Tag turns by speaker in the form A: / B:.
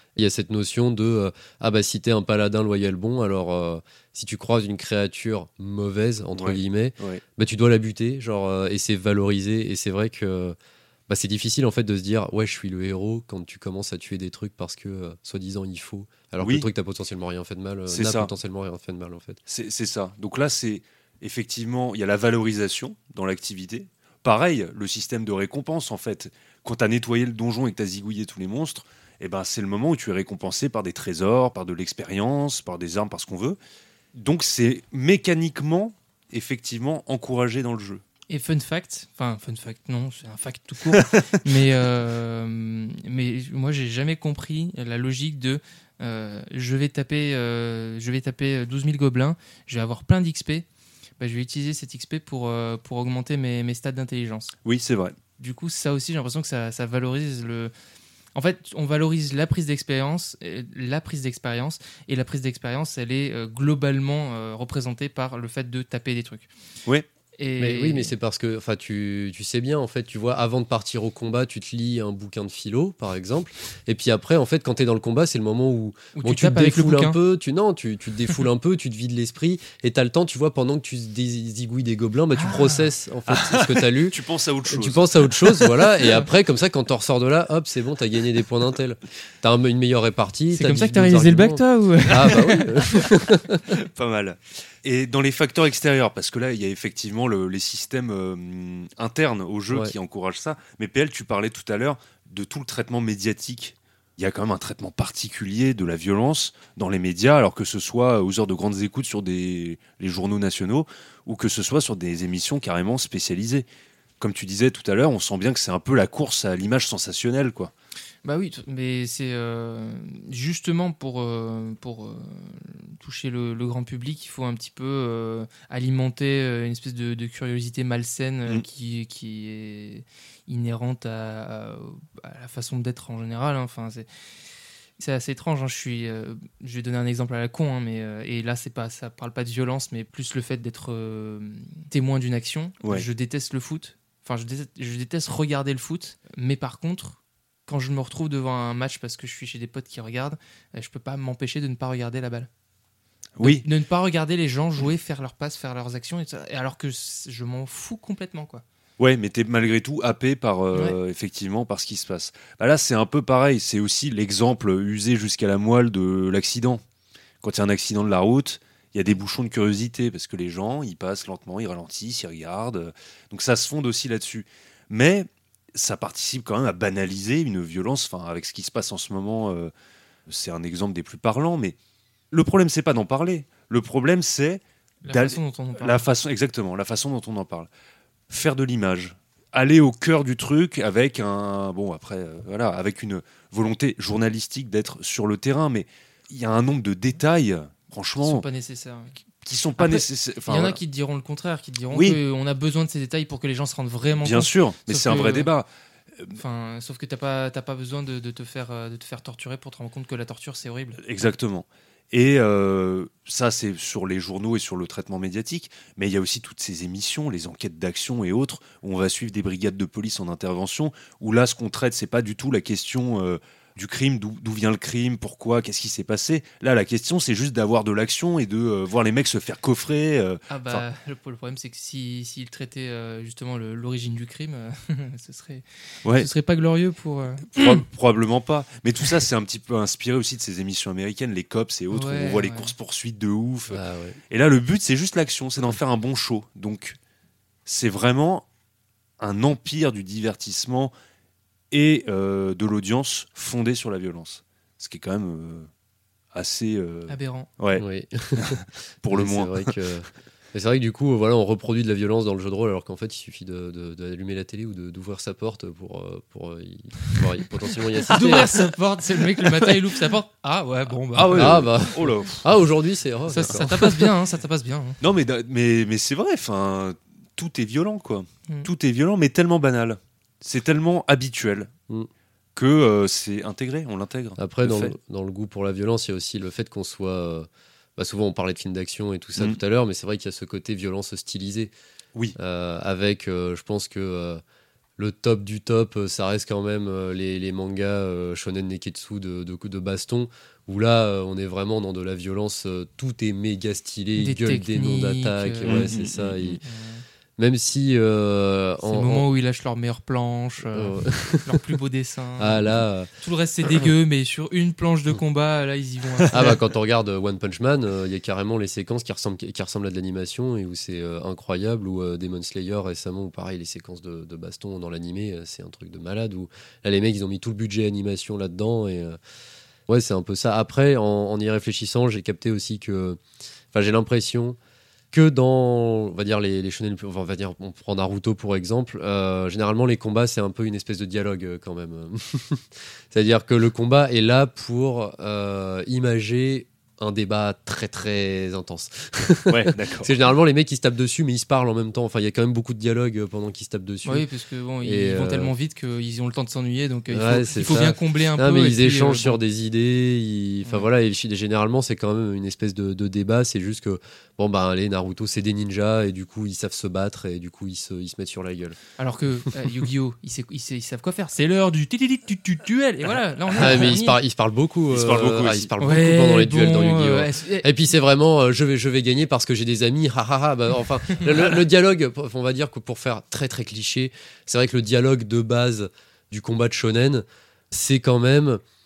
A: Il y a cette notion de euh, ah bah si t'es un paladin loyal bon, alors euh, si tu croises une créature mauvaise entre
B: Ouais.
A: guillemets,
B: Ouais.
A: bah tu dois la buter, genre euh, et c'est valorisé et c'est vrai que bah, c'est difficile en fait de se dire ouais je suis le héros quand tu commences à tuer des trucs parce que euh, soi-disant il faut, alors que le truc t'as potentiellement rien fait de mal, n'a potentiellement rien fait de mal en fait.
B: C'est ça. Donc là, c'est effectivement, il y a la valorisation dans l'activité. Pareil, le système de récompense, en fait. Quand tu as nettoyé le donjon et que tu as zigouillé tous les monstres, eh ben, c'est le moment où tu es récompensé par des trésors, par de l'expérience, par des armes, par ce qu'on veut. Donc c'est mécaniquement, effectivement, encouragé dans le jeu.
C: Et fun fact, enfin fun fact, non, c'est un fact tout court. mais euh, mais moi j'ai jamais compris la logique de euh, je vais taper euh, je vais taper 12 000 gobelins, je vais avoir plein d'XP. Bah, je vais utiliser cet XP pour, pour augmenter mes, mes stats d'intelligence.
B: Oui, c'est vrai.
C: Du coup, ça aussi, j'ai l'impression que ça, ça valorise le. En fait, on valorise la prise d'expérience, euh, la prise d'expérience, et la prise d'expérience, elle est euh, globalement euh, représentée par le fait de taper des trucs.
B: Ouais.
C: Et
A: Mais oui, mais c'est parce que, enfin, tu, tu sais bien, en fait, tu vois, avant de partir au combat, tu te lis un bouquin de philo, par exemple, et puis après, en fait, quand tu es dans le combat, c'est le moment où, bon,
C: tu
A: tu te défoules un peu, tu non, tu, tu te défoules un peu, tu te vides l'esprit, et t'as le temps, tu vois, pendant que tu zigouilles des gobelins, bah, tu
C: Ah.
A: processes en fait ce que t'as lu.
B: Tu penses à autre chose.
A: Tu penses à autre chose, voilà, et après, comme ça, quand t'en ressors de là, hop, c'est bon, t'as gagné des points d'intel. T'as un- une meilleure répartie.
C: C'est comme ça que t'as réalisé le bac, toi ou...
A: Ah, bah oui.
B: Pas mal. Et dans les facteurs extérieurs, parce que là, il y a effectivement le- les systèmes euh, internes au jeu
A: Ouais.
B: qui encouragent ça. Mais PL, tu parlais tout à l'heure de tout le traitement médiatique. Il y a quand même un traitement particulier de la violence dans les médias, alors que ce soit aux heures de grandes écoutes sur des, les journaux nationaux ou que ce soit sur des émissions carrément spécialisées. Comme tu disais tout à l'heure, on sent bien que c'est un peu la course à l'image sensationnelle, quoi.
C: Bah oui, mais c'est euh, justement pour, euh, pour euh, toucher le, le grand public, il faut un petit peu alimenter une espèce de, de curiosité malsaine
B: Mm.
C: qui, qui est inhérente à, à- à la façon d'être en général. hein. Enfin, c'est c'est assez étrange. hein. Je suis, euh, je vais donner un exemple à la con, hein, mais euh, et là c'est pas, ça parle pas de violence, mais plus le fait d'être euh, témoin d'une action.
B: Ouais.
C: Je déteste le foot. Enfin, je déteste, je déteste regarder le foot, mais par contre, quand je me retrouve devant un match parce que je suis chez des potes qui regardent, euh, je peux pas m'empêcher de ne pas regarder la balle.
B: Oui,
C: De ne pas regarder les gens jouer, faire leurs passes, faire leurs actions, et ça- alors que je m'en fous complètement, quoi.
B: Ouais, mais t'es malgré tout happé par euh, effectivement par ce qui se passe. Bah là, c'est un peu pareil. C'est aussi l'exemple usé jusqu'à la moelle de l'accident. Quand il y a un accident de la route, il y a des bouchons de curiosité parce que les gens, ils passent lentement, ils ralentissent, ils regardent. Donc ça se fonde aussi là-dessus. Mais ça participe quand même à banaliser une violence. Enfin, avec ce qui se passe en ce moment, euh, c'est un exemple des plus parlants. Mais le problème, c'est pas d'en parler. Le problème, c'est
C: La façon dont on en parle.
B: la façon, exactement, la façon dont on en parle. Faire de l'image. Aller au cœur du truc avec un. Bon, après, euh, voilà, avec une volonté journalistique d'être sur le terrain, mais il y a un nombre de détails,
C: Qui sont
B: franchement,
C: pas nécessaires.
B: Qui sont pas nécessaires.
C: Il y en a qui te diront le contraire, qui te diront
B: Oui.
C: qu'on a besoin de ces détails pour que les gens se rendent vraiment
B: Bien
C: compte.
B: sûr, mais c'est un vrai débat.
C: Enfin, sauf que t'as pas, pas besoin de, de te faire, euh, de te faire torturer pour te rendre compte que la torture c'est horrible.
B: Exactement. Et euh, ça, c'est sur les journaux et sur le traitement médiatique. Mais il y a aussi toutes ces émissions, les enquêtes d'action et autres, où on va suivre des brigades de police en intervention, où là, ce qu'on traite, c'est pas du tout la question euh, du crime, d'où vient le crime, pourquoi, qu'est-ce qui s'est passé. Là, la question, c'est juste d'avoir de l'action et de euh, voir les mecs se faire coffrer. euh.
C: Ah bah, le, le problème c'est que si, s'il traitait euh, justement l'origine du crime, ce serait,
B: Ouais.
C: ce serait pas glorieux pour. euh,
B: Pro- probablement pas. Mais tout ça, c'est un petit peu inspiré aussi de ces émissions américaines, les cops et autres, où on voit les courses-poursuites de ouf.
A: Ah ouais.
B: Et là, le but, c'est juste l'action, c'est d'en faire un bon show. Donc, c'est vraiment un empire du divertissement et euh, de l'audience fondé sur la violence. Ce qui est quand même euh, assez. euh,
C: aberrant.
B: ouais,
A: Oui.
B: pour le moins.
A: C'est vrai que. mais C'est vrai que du coup, voilà, on reproduit de la violence dans le jeu de rôle, alors qu'en fait, il suffit d'allumer la télé ou d'ouvrir sa porte pour, pour y, pouvoir y- potentiellement y assister.
C: D'ouvrir sa porte, c'est le mec le matin il ouvre sa porte. Ah ouais, bon bah.
B: Ah ouais.
A: Ah bah,
B: Oh là.
A: ah aujourd'hui c'est. oh,
C: Ça, ça tapasse bien, hein, ça tapasse bien. hein.
B: Non, mais, mais, mais c'est vrai, enfin, tout est violent, quoi.
C: Mm.
B: Tout est violent, mais tellement banal. C'est tellement habituel
A: Mm.
B: que euh, c'est intégré, on l'intègre.
A: Après,
B: Le
A: dans le, dans le goût pour la violence, il y a aussi le fait qu'on soit. euh, bah, souvent, on parlait de films d'action et tout ça
B: Mm.
A: tout à l'heure, mais c'est vrai qu'il y a ce côté violence stylisée.
B: Oui.
A: Euh, avec, euh, je pense que euh, le top du top, euh, ça reste quand même euh, les, les mangas euh, shonen neketsu de, de, de baston, où là, euh, on est vraiment dans de la violence. euh, tout est méga stylé,
C: Des
A: il gueule des noms d'attaque.
C: euh,
A: ouais,
B: mm,
A: c'est ça. il-. Même si. euh,
C: C'est le moment
A: en-
C: où ils lâchent leurs meilleures planches, euh,
A: euh,
C: leurs plus beaux dessins.
A: ah là. euh,
C: Tout le reste c'est dégueu, mais sur une planche de combat, là ils y vont.
A: Ah bah quand on regarde One Punch Man, euh, il y a carrément les séquences qui ressemblent, qui ressemblent à de l'animation et où c'est euh, incroyable. Ou euh, Demon Slayer récemment, où pareil les séquences de, de baston dans l'animé, euh, c'est un truc de malade. Où là les mecs ils ont mis tout le budget animation là-dedans et euh, ouais c'est un peu ça. Après en, en y réfléchissant, j'ai capté aussi que, enfin j'ai l'impression que dans, on va dire les, les shonen, on va dire, on prend Naruto pour exemple. euh, généralement les combats c'est un peu une espèce de dialogue euh, quand même. C'est-à-dire que le combat est là pour euh, imager un débat très très intense.
B: Ouais, d'accord.
A: C'est généralement les mecs qui se tapent dessus, mais ils se parlent en même temps. Enfin, il y a quand même beaucoup de dialogue euh, pendant qu'ils se tapent dessus.
C: Oui, parce que bon, ils
A: Et,
C: vont
A: euh,
C: tellement vite qu'ils ont le temps de s'ennuyer, donc euh, il
A: Ouais,
C: faut, il bien combler un
A: Non,
C: peu.
A: mais ils
C: puis,
A: échangent
C: euh,
A: sur
C: bon.
A: des idées. ils- Enfin
C: Ouais.
A: voilà, et généralement c'est quand même une espèce de, de débat. C'est juste que bon bah allez Naruto c'est des ninjas et du coup ils savent se battre et du coup ils se, ils se mettent sur la gueule.
C: Alors que euh, Yu-Gi-Oh, ils, sait- ils sait- ils savent quoi faire. C'est l'heure du tititi tu- tu- duel. Et voilà, là on.
A: Ah, mais ils se, parlent, beaucoup.
B: Ils se parlent beaucoup
A: ah, ils se parlent
C: Ouais,
A: beaucoup pendant les duels dans
C: euh,
A: Et puis c'est vraiment euh, je vais je vais gagner parce que j'ai des amis. Ha. Bah, enfin le, le- le dialogue, on va dire que pour faire très très cliché, c'est vrai que le dialogue de base du combat de shonen, c'est quand même